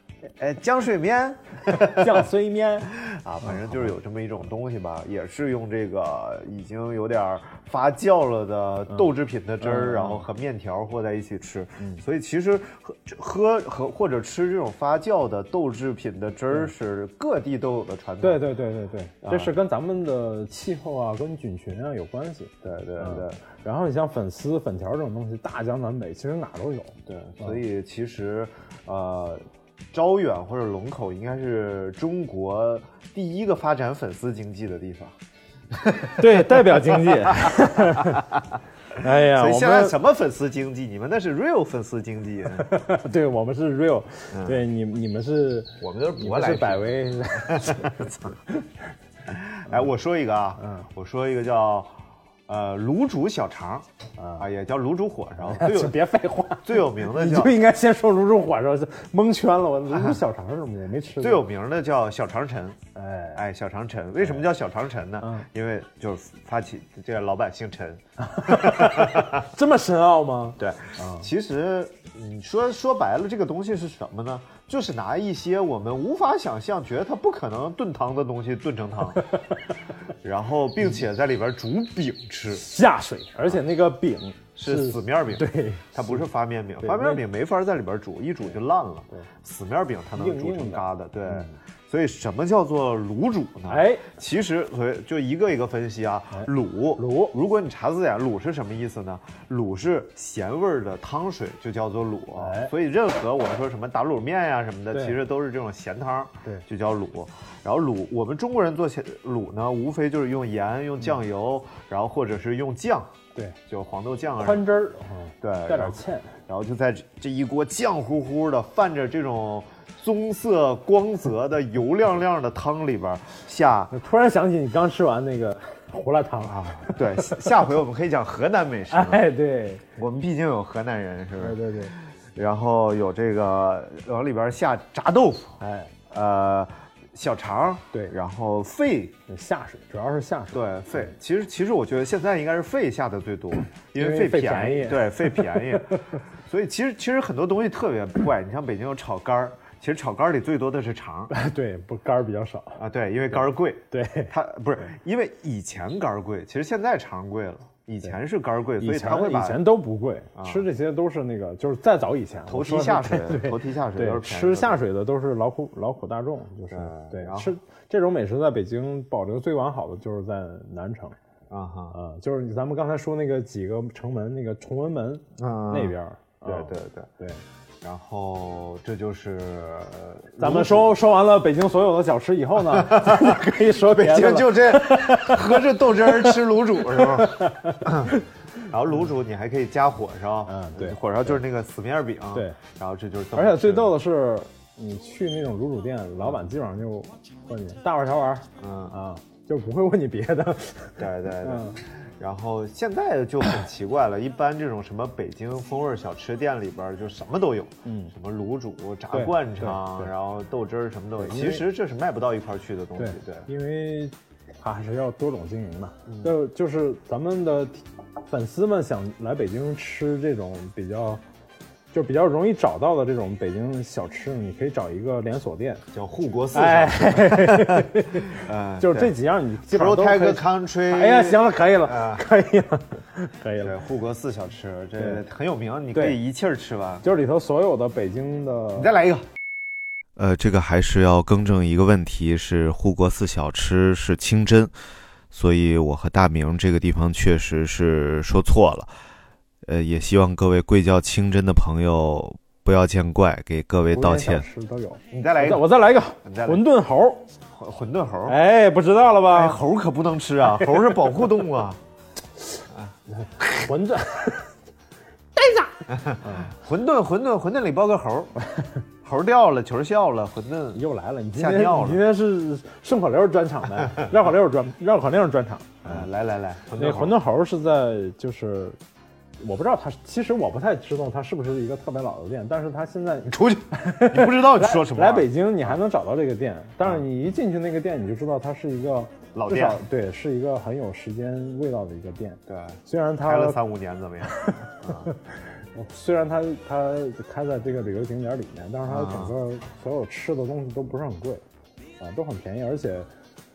哎，浆水面。酱碎面，啊，反正就是有这么一种东西吧，也是用这个已经有点儿发酵了嗯的豆制品的汁儿，然后和面条和在一起吃。所以其实喝喝和或者吃这种发酵的豆制品的汁儿是各地都有的传统。嗯对对对对对，啊这是跟咱们的气候啊、跟菌群啊有关系。对对嗯对。然后你像粉丝、粉条这种东西，大江南北其实哪 儿都有。对，所以其实，呃，招远或者龙口应该是中国第一个发展粉丝经济的地方。对，代表 经济。哎呀，所以我现在们什么粉丝经济？你们那是 real 粉丝经济，对我们是 real，对你你们 是，嗯我们都是你舶们来是品百威，哎，我说一个啊，我说一个叫呃卤煮小肠儿啊，也叫卤煮火 烧，最 有别废话，最有名的你叫就应该先说卤煮火烧，蒙圈了。我卤煮小肠是什么的没吃过。最有名的叫小肠陈，哎，哎，嗯小肠陈为什么叫小肠陈呢？因为就是发起这个老板姓陈，这么深奥吗？对，啊其实你说说白了，这个东西是什么呢？就是拿一些我们无法想象、觉得它不可能炖汤的东西炖成 汤，然后并且在里边煮饼吃，下水，而且那个饼是死面饼，对，它不是发面饼，对发面饼没法在里边煮，一煮就烂了。死面饼它能硬煮成硬的嗯疙瘩，对。所以什么叫做卤煮呢？哎其实所以就一个一个分析啊，卤卤如果你查字典，卤是什么意思呢？卤是咸味儿的汤水，就叫做卤。哎所以任何我们说什么打卤面呀、什么的，对其实都是这种咸汤，对就叫卤。然后卤，我们中国人做咸卤呢，无非就是用盐、用酱油，然后或者是用酱，对，就黄豆酱啊什么的，嗯宽汁儿，嗯对，然带点后芡。然后就在这这一锅酱乎乎的、泛着这种棕色光泽的、油亮亮的汤里边下，我突然想起你刚吃完 那个胡辣汤啊，对，下下回我们可以讲河南美 食了。哎，对，我们毕竟有河南人，是不对是？对对，然后有这个往里边下炸豆腐，哎，呃，小肠，对然后肺，下水主要是 下水，对肺，其实其实我觉得现在应该是肺下的最多，因因为为肺肺便便宜 对肺便宜，所以其实其实很多东西特别怪，你像北京有炒肝儿，其实炒肝儿里最多的是肠 儿对，不肝儿比较少，啊，对，因为肝儿贵。 对，它不是因为以前肝儿贵，其实现在肠儿贵了，以前是肝儿贵，所以以他会前以把啊前都不贵，吃这些都是那个，就是再早以前头我提说下是水对，头提下水都是便宜的对，吃下水的都是劳苦劳苦大众，就是对然后吃这种美食在北京保留最完好的就是在南城啊哈，啊，就是咱们刚才说那个几个城门，那个崇文门嗯那边儿，对啊对对，对，然后这就是呃咱们说说完了北京所有的小吃以后呢，咱们可以说别 北京的了就这，喝着豆汁儿吃卤煮是吗？ 然后卤煮你还可以加火烧，嗯对火烧就是那个死面饼，对，然后这就是这么而且最吃逗的是，你去那种卤煮店，老板基本上就问你大碗小碗，嗯啊，就不会问你别的。对对对。 嗯然后现在就很奇怪了，一般这种什么北京风味小吃店里边儿就什么都有，嗯什么卤煮、炸对灌对肠，对然后豆汁儿什么都有。因其为实这是卖不到一块儿去的东西，对。嗯因为它还是要多种经营的。就就是咱们的粉丝们想来北京吃这种比较。就比较容易找到的这种北京小吃，你可以找一个连锁店，叫护国寺，哎， 哎就是这对几样你基本 Pro 上都 Tiger 可以。 Country，哎呀，行了，可以了啊， 可以了，可以了对，。护国寺小吃这对很有名，你可对以一气儿吃完。就是里头所有的北京的，你再来一个，呃，这个还是要更正一个问题，是护国寺小吃是清真，所以我和大明这个地方确实是说错了。呃，也希望各位贵叫清真的朋友不要见怪，给各位道歉。吃都有。你再来一个，我再来一个你再来一馄个饨猴，馄馄饨猴。哎，不知道了哎，吧？猴可不能吃 啊，猴是保护动物啊。馄饨，馄饨，馄饨，馄饨里包个 猴，猴掉了，球笑了，馄饨你又来了，你今吓天尿了你今天是顺口溜专场 呗，绕口溜专绕口溜专场。啊，来来来，馄那馄饨猴是在就是，我不知道它，其实我不太知道它是不是一个特别老的店，但是它现在出去，你不知道你说什么玩啊意来儿。北京你还能找到这个店，但是你一进去那个店你就知道它是一个老至少店对，是一个很有时间味道的一个店。对，虽然它开了三五年怎么样？虽然它它开在这个旅游景点里面，但是啊它整个所有吃的东西都不是很贵，啊，都很便宜，而且，